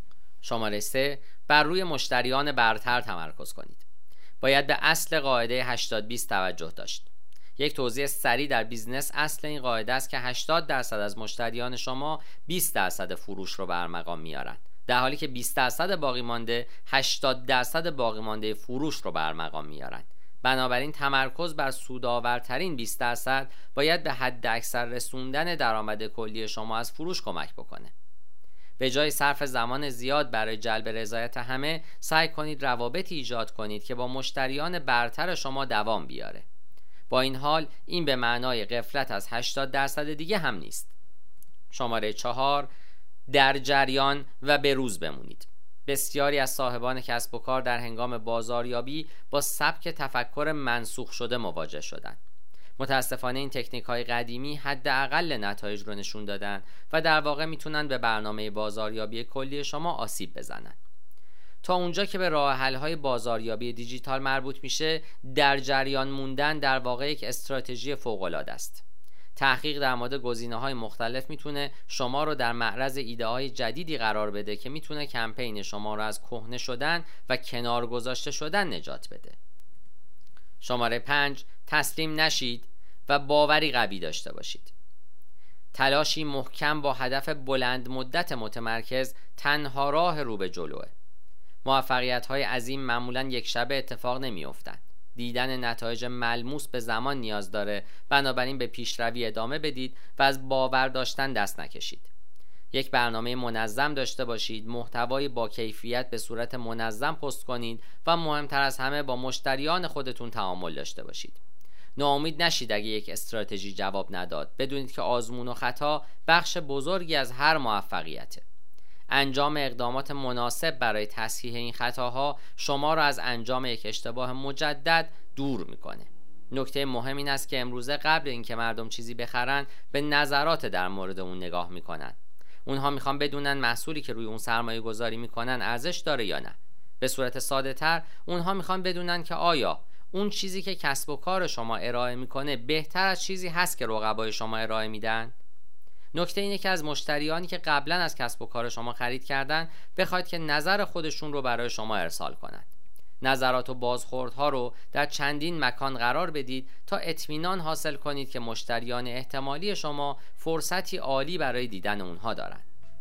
شماره 3 بر روی مشتریان برتر تمرکز کنید. باید به اصل قاعده 80 20 توجه داشت. یک توضیح سریع در بیزنس اصل این قاعده است که 80 درصد از مشتریان شما 20 درصد فروش رو برمقام میارند. در حالی که 20 درصد باقی مانده 80 درصد باقی مانده فروش رو برمقام میارند. بنابراین تمرکز بر سودآورترین 20 درصد باید به حد اکثر رسوندن درآمد کلی شما از فروش کمک بکنه. به جای صرف زمان زیاد برای جلب رضایت همه سعی کنید روابطی ایجاد کنید که با مشتریان برتر شما دوام بیاره. با این حال این به معنای قفلت از 80 درصد دیگه هم نیست. شماره چهار در جریان و به روز بمونید. بسیاری از صاحبان کسب و کار در هنگام بازاریابی با سبک تفکر منسوخ شده مواجه شدند متاسفانه این تکنیک های قدیمی حداقل نتایج رو نشون دادن و در واقع می‌تونن به برنامه بازاریابی کلی شما آسیب بزنن. تا اونجا که به راه های بازاریابی دیجیتال مربوط میشه در جریان موندن در واقع یک استراتژی فوق است. تحقیق در مورد گزینه های مختلف می‌تونه شما رو در معرض ایده های جدیدی قرار بده که می‌تونه کمپین شما رو از کهنه شدن و کنار گذاشته شدن نجات بده. شماره 5 تسلیم نشید و باوری قوی داشته باشید. تلاشی محکم با هدف بلند مدت متمرکز تنها راه رو به جلوه. موفقیت های عظیم معمولا یک شبه اتفاق نمیافتند دیدن نتایج ملموس به زمان نیاز داره. بنابراین به پیشروی ادامه بدید و از باور داشتن دست نکشید. یک برنامه منظم داشته باشید. محتوای با کیفیت به صورت منظم پست کنید و مهمتر از همه با مشتریان خودتون تعامل داشته باشید. ناامید نشید اگه یک استراتژی جواب نداد. بدونید که آزمون و خطا بخش بزرگی از هر موفقیته. انجام اقدامات مناسب برای تصحیح این خطاها شما را از انجام یک اشتباه مجدد دور می‌کنه. نکته مهم این است که امروزه قبل اینکه مردم چیزی بخرن به نظرات در مورد اون نگاه می‌کنن. اونها می‌خوان بدونن محصولی که روی اون سرمایه گذاری می‌کنن ارزش داره یا نه. به صورت ساده تر اونها می‌خوان بدونن که آیا اون چیزی که کسب و کار شما ارائه می‌کنه بهتر از چیزی هست که رقبای شما ارائه میدن؟ نکته اینه که از مشتریانی که قبلا از کسب و کار شما خرید کردن بخواید که نظر خودشون رو برای شما ارسال کنند. نظرات و بازخوردها رو در چندین مکان قرار بدید تا اطمینان حاصل کنید که مشتریان احتمالی شما فرصتی عالی برای دیدن اونها دارند.